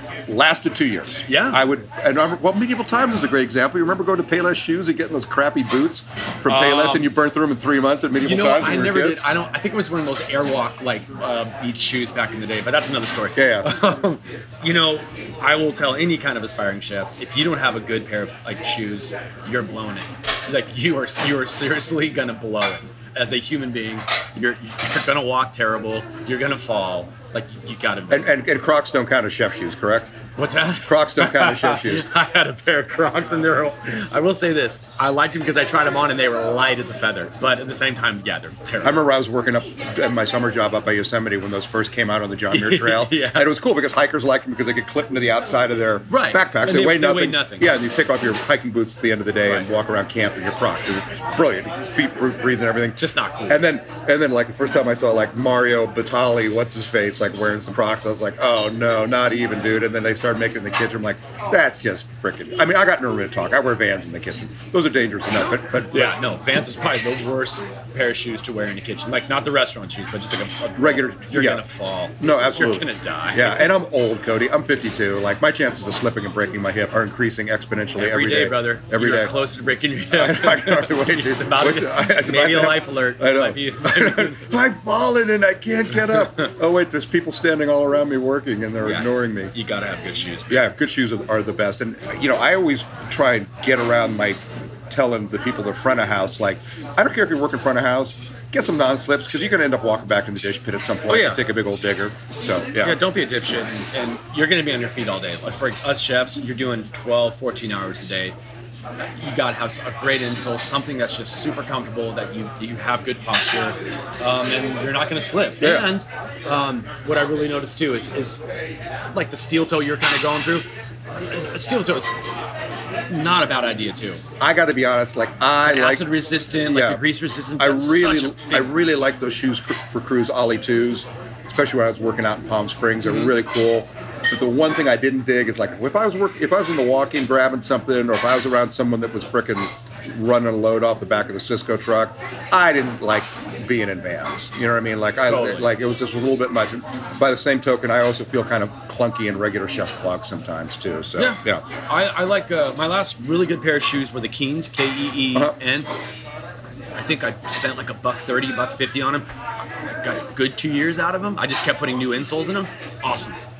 Lasted two years. Mm-hmm. Yeah. I would. And I remember, well, medieval times is a great example. You remember going to Payless Shoes and getting those crappy boots from Payless, and you burned through them in three months at medieval Um, You know, times. what? I when we were never did. kids? I don't. I think it was one of those airwalk like uh, beach shoes back in the day, but that's another story. Yeah, yeah. You know, I will tell any kind of aspiring chef if you don't have a good pair of like shoes, you're blowing it. Like you are, you are seriously gonna blow it. As a human being, you're you're gonna walk terrible. You're gonna fall. Like you, you gotta. And, miss- and, and Crocs don't count as chef shoes, correct? What's that? Crocs don't count as chef shoes. I had a pair of Crocs, and they were. I will say this: I liked them because I tried them on, and they were light as a feather. But at the same time, yeah, they're I terrible. remember I was working up at my summer job up by Yosemite when those first came out on the John Muir Trail. Yeah. And it was cool because hikers liked them because they could clip them to the outside of their Right. backpacks. And They, they- weigh, they nothing. weigh nothing. Yeah, and you take off your hiking boots at the end of the day and Right. walk around camp in your Crocs. It was brilliant. Feet br- breathing and everything. Just not cool. And then, and then like the first time I saw like Mario Batali, what's his face, like wearing some Crocs, I was like, oh no, not even, dude. And then they started making it in the kitchen. I'm like, that's just freaking. I mean, I got no room to talk. I wear Vans in the kitchen. Those are dangerous enough, but but yeah, no. Vans is probably the worst pair of shoes to wear in the kitchen. Like not the restaurant shoes, but just like a, a regular. You're yeah. gonna fall. No, absolutely. You're gonna die. Yeah, and I'm old, Cody. I'm 52. Like my chances of slipping and breaking my hip are increasing exponentially Every day, brother. Every You're day. close to breaking your hip. I can hardly wait. It's about Which- to, it's about maybe to a happen. life alert. I know. Might be- might be- I've fallen and I can't get up. oh wait, there's people standing all around me working and they're Yeah. ignoring me. You gotta have good shoes. Yeah, good shoes are are the best. And you know, I always try and get around my telling the people in front of house like, I don't care if you're working front of house, get some non-slips because you're gonna end up walking back in the dish pit at some point. Oh, yeah. Take a big old digger. So Yeah. don't be a dipshit. And, and you're going to be on your feet all day. Like for us chefs, you're doing 12, 14 hours a day. You got to have a great insole, something that's just super comfortable, that you you have good posture, um, and you're not going to slip. Yeah. And um, what I really noticed too is, is like the steel toe you're kind of going through. A steel toe is not a bad idea too. I got to be honest. Like I like, Acid resistant, like yeah. the grease resistant. I that's such really, a I big- really like those shoes cr- for Cruise Ollie twos, especially when I was working out in Palm Springs. Mm-hmm. They're really cool. But the one thing I didn't dig is like if I was work, if I was in the walk-in grabbing something, or if I was around someone that was frickin' running a load off the back of the Cisco truck, I didn't like being in vans. You know what I mean? Like I Totally. like it was just a little bit much. And by the same token, I also feel kind of clunky in regular chef's clogs sometimes too. So Yeah, yeah, I, I like uh, my last really good pair of shoes were the Keens, K E E Uh-huh. N. I think I spent like a buck thirty, buck fifty on them. I got a good two years out of them. I just kept putting new insoles in them. Awesome.